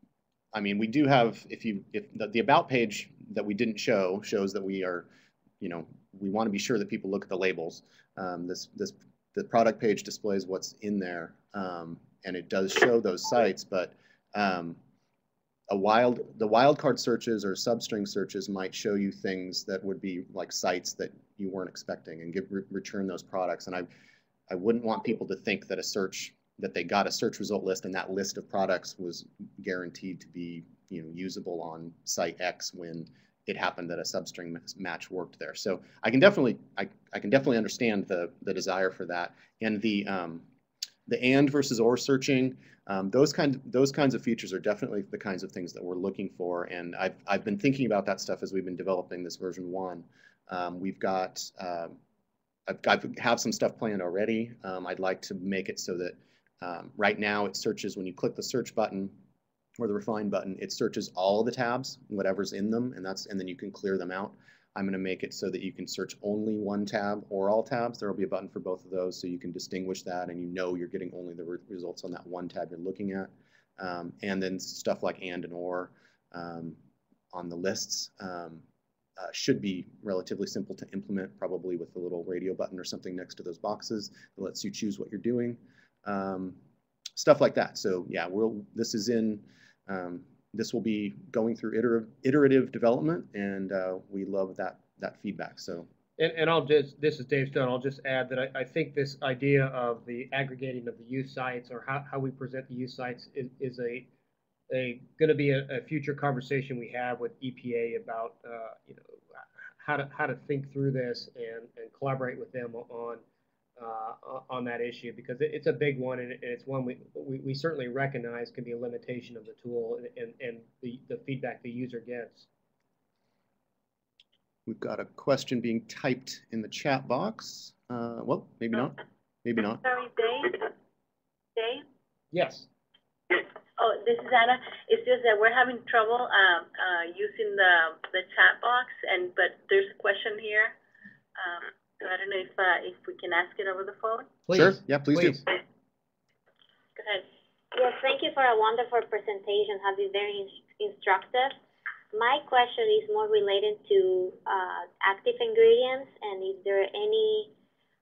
I mean, we do have, if you, if the, the about page that we didn't show shows that we are, you know, we want to be sure that people look at the labels. Um, this, this, the product page displays what's in there, um, and it does show those sites, but um, a wild, the wildcard searches or substring searches might show you things that would be like sites that you weren't expecting and give, re- return those products. And I, I wouldn't want people to think that a search that they got a search result list and that list of products was guaranteed to be you know usable on site X when it happened that a substring match worked there. So I can definitely I, I can definitely understand the the desire for that and the um, the and versus or searching um, those kind those kinds of features are definitely the kinds of things that we're looking for and I've I've been thinking about that stuff as we've been developing this version one. Um, we've got um, I've got have some stuff planned already. Um, I'd like to make it so that um, right now it searches when you click the search button or the refine button, it searches all the tabs, whatever's in them, and that's and then you can clear them out. I'm going to make it so that you can search only one tab or all tabs. There will be a button for both of those, so you can distinguish that, and you know you're getting only the re results on that one tab you're looking at. Um, and then stuff like and and or um, on the lists um, uh, should be relatively simple to implement, probably with a little radio button or something next to those boxes that lets you choose what you're doing um, stuff like that. So yeah, we'll, this is in, um, this will be going through iterative, iterative development and uh, we love that, that feedback. So And, and I'll just, this is Dave Stone, I'll just add that I, I think this idea of the aggregating of the use sites or how, how we present the use sites is, is a, a, gonna be a, a future conversation we have with EPA about, uh, you know, how to, how to think through this and, and collaborate with them on, uh, on that issue, because it, it's a big one and it- it's one we, we, we certainly recognize can be a limitation of the tool and, and, and the, the feedback the user gets. we've got a question being typed in the chat box. Uh, well, maybe not, maybe not. Sorry, Dave, Dave? Yes. Oh, this is Anna. It's just that we're having trouble, um, uh, using the, the chat box and, but there's a question here. Um, so I don't know if, uh, if we can ask it over the phone. Sure, yeah, please do. Go ahead. Yes, thank you for a wonderful presentation. Have been very ins- instructive. My question is more related to uh, active ingredients and if there are any